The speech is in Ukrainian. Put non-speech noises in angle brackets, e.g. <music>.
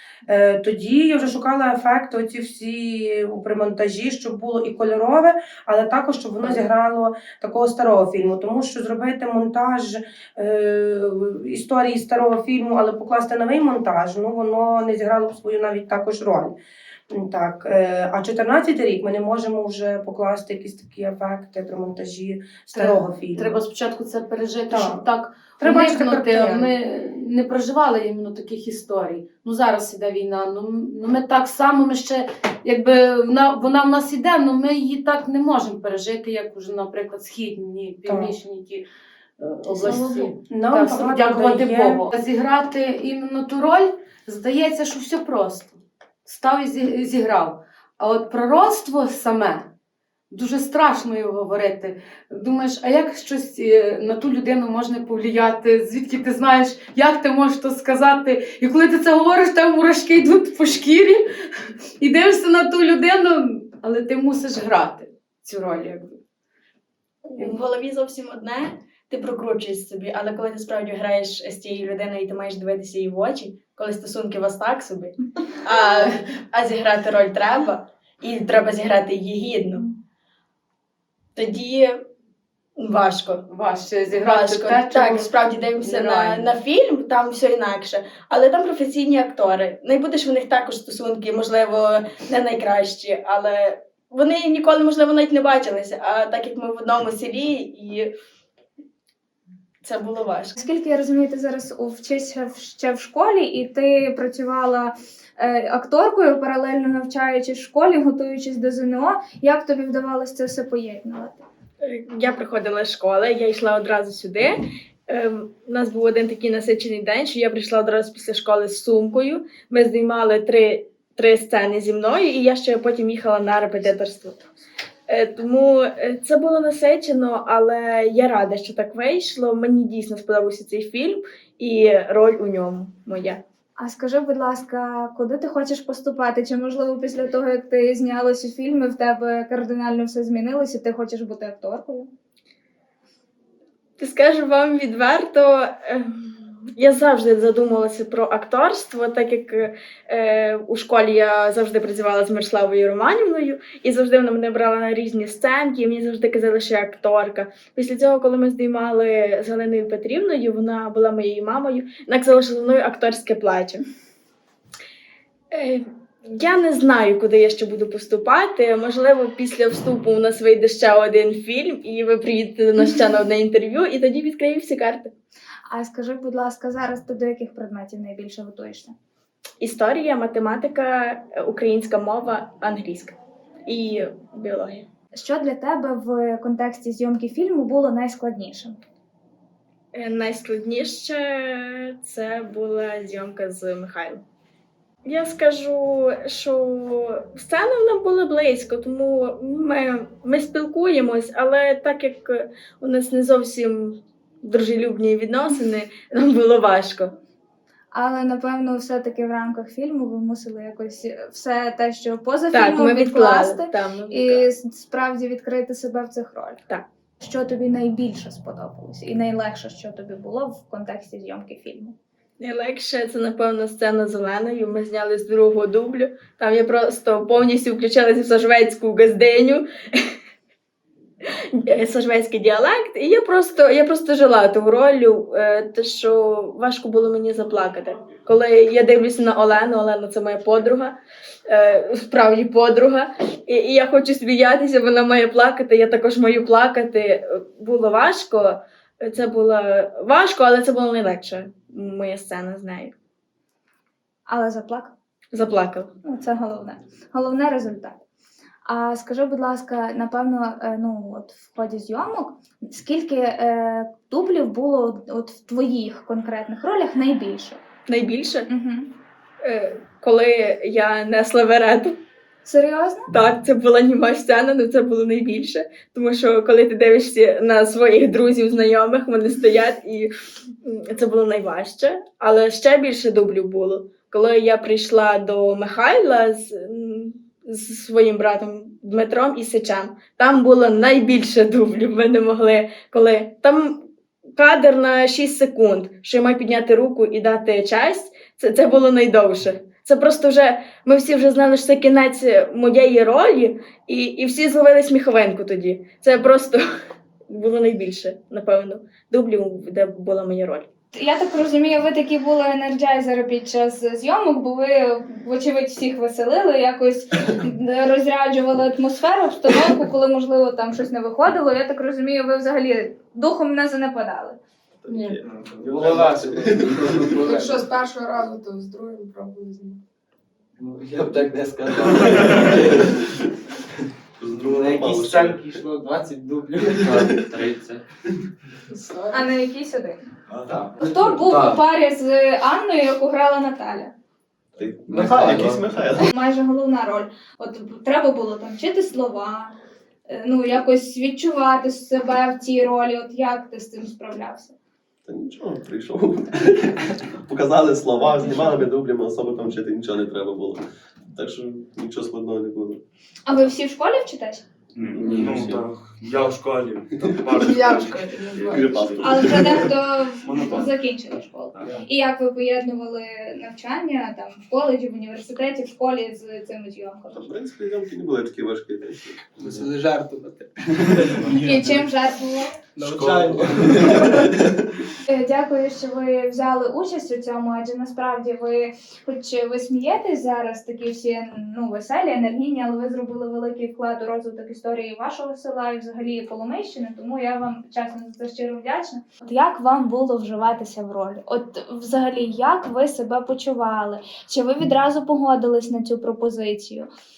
Е, Тоді я вже шукала ефекти, оці всі у примонтажі, щоб було і кольорове, але також щоб воно зіграло такого старого фільму. Тому що зробити монтаж е, історії старого фільму, але покласти новий монтаж, ну воно не зіграло б свою навіть також роль. М, Так, е, а 14 рік ми не можемо вже покласти якісь такі ефекти при монтажі старого фільму. Треба спочатку це пережити, Так. щоб так Треба уникнути. Ми не проживали іменно таких історій. Ну зараз іде війна. Ну, ну ми так само, ми ще якби вона, вона в нас іде, але ми її так не можемо пережити, як уже, наприклад, східні, північні ті е, області. Нам Так, дякувати Богу. Зіграти іменно ту роль, здається, що все просто. Став і зіграв. А от пророцтво саме дуже страшно його говорити. Думаєш, а як щось е, на ту людину можна повлияти? Звідки ти знаєш, як ти можеш то сказати? І коли ти це говориш, там мурашки йдуть по шкірі, і дивишся на ту людину, але ти мусиш грати цю роль. В голові зовсім одне, ти прокручуєш собі, але коли ти справді граєш з тією людиною, і ти маєш дивитися їй в очі, коли стосунки у вас так собі, а, а зіграти роль треба, і треба зіграти її гідно. Тоді важко. Важче зіграти Важко. те, так, справді дивимося на, на фільм, там все інакше. Але там професійні актори. Не будеш в них також стосунки, можливо, не найкращі, але вони ніколи, можливо, навіть не бачилися. А так як ми в одному селі і Це було важко. Наскільки я розумію, ти зараз вчишся ще в школі, і ти працювала е, акторкою, паралельно навчаючись в школі, готуючись до ЗНО. Як тобі вдавалося це все поєднувати? Е, Я приходила з школи, я йшла одразу сюди. У нас був один такий насичений день, що я прийшла одразу після школи з сумкою. Ми знімали три, три сцени зі мною, і я ще потім їхала на репетиторство. Е, Тому е, це було насичено, але я рада, що так вийшло. Мені дійсно сподобався цей фільм і роль у ньому моя. А скажи, будь ласка, куди ти хочеш поступати? Чи можливо після того, як ти знялась у фільмі, в тебе кардинально все змінилося, і ти хочеш бути акторкою? Скажу вам відверто, ем, я завжди задумувалася про акторство, так як е, у школі я завжди працювала з Мирославою Романівною, і завжди вона мене брала на різні сценки, і мені завжди казали, що я акторка. Після цього, коли ми знімали з Галиною Петрівною, вона була моєю мамою, вона казала, що за мною акторське плаче. Е, я не знаю, куди я ще буду поступати. Можливо, після вступу у нас вийде ще один фільм, і ви приїдете до нас ще на одне інтерв'ю, і тоді відкрию всі карти. А скажи, будь ласка, зараз ти до яких предметів найбільше готуєшся? Історія, математика, українська мова, англійська і біологія. Що для тебе в контексті зйомки фільму було найскладнішим? Е, Найскладніше це була зйомка з Михайлом. Я скажу, що сцени нам були близько, тому ми, ми спілкуємось, але так як у нас не зовсім дружелюбні відносини, нам було важко. Але напевно, все-таки в рамках фільму ви мусили якось все те, що поза Так, фільмом ми відкласти ми і справді відкрити себе в цих ролях. Так. Що тобі найбільше сподобалося, і найлегше, що тобі було в контексті зйомки фільму? Найлегше це, напевно, сцена з Оленою. Ми зняли з другого дублю. Там я просто повністю включилася в сажвецьку газденю. <laughs> Сажвецький діалект, і я просто, я просто жила ту роль, е, те, що важко було мені заплакати. Коли я дивлюся на Олену, Олена це моя подруга, е, справді подруга, і, і я хочу сміятися, вона має плакати, я також маю плакати. Було важко. Це було важко, але це було найлегше моя сцена з нею. Але заплакав. Заплакала. Ну, це головне. Головне результат. А скажи, будь ласка, напевно, е, ну от в ході зйомок, скільки е, дублів було от в твоїх конкретних ролях найбільше? Найбільше, Угу. е, коли я несла верету. Серйозно? Так, це була німа сцена, але це було найбільше. Тому що коли ти дивишся на своїх друзів, знайомих, вони стоять, і це було найважче. Але ще більше дублів було. Коли я прийшла до Михайла з, з своїм братом Дмитром і Сичем, там було найбільше дублів. Ми не могли, коли там кадр на 6 секунд, що я маю підняти руку і дати честь, це, це було найдовше. Це просто вже ми всі вже знали, що це кінець моєї ролі, і, і всі зловили сміховинку тоді. Це просто <laughs> було найбільше, напевно, дублів, де була моя роль. Я так розумію, ви такі були енерджайзери під час зйомок, бо ви, вочевидь, всіх веселили, якось розряджували атмосферу, обстановку, коли, можливо, там щось не виходило. Я так розумію, ви взагалі духом не занепадали. Ні. Було. Якщо з першого разу, то з другим пробували знімати. Ну, Я б так не сказав. <laughs> На якісь сценки йшло 20 дублів. 30. А не якийсь один. Так. Хто був у парі з Анною, яку грала Наталя? Михайло. Якийсь Михайло. Майже головна роль. От треба було там вчити слова, е, ну якось відчувати себе в цій ролі. От як ти з цим справлявся? Та нічого, прийшов. <laughs> Показали слова, знімали ми дублями, особо там вчити нічого не треба було. Так що нічого складного не було. А ви всі в школі вчитесь? Ні, Ну, так, <laughs> я в школі. Я в школі не знаю. Але вже дехто <laughs> закінчили школу. І як ви поєднували навчання там в коледжі, в університеті, в школі з цими зйомками? В принципі, зйомки не були такі важкі. Мусили жартувати. <laughs> І чим жертвували? Навчання. Е, Дякую, що ви взяли участь у цьому, адже насправді ви, хоч ви смієтесь зараз, такі всі ну, веселі, енергійні, але ви зробили великий вклад у розвиток історії вашого села і взагалі взагалі Коломийщини, тому я вам чесно за це щиро вдячна. От як вам було вживатися в роль? От взагалі, як ви себе почували? Чи ви відразу погодились на цю пропозицію?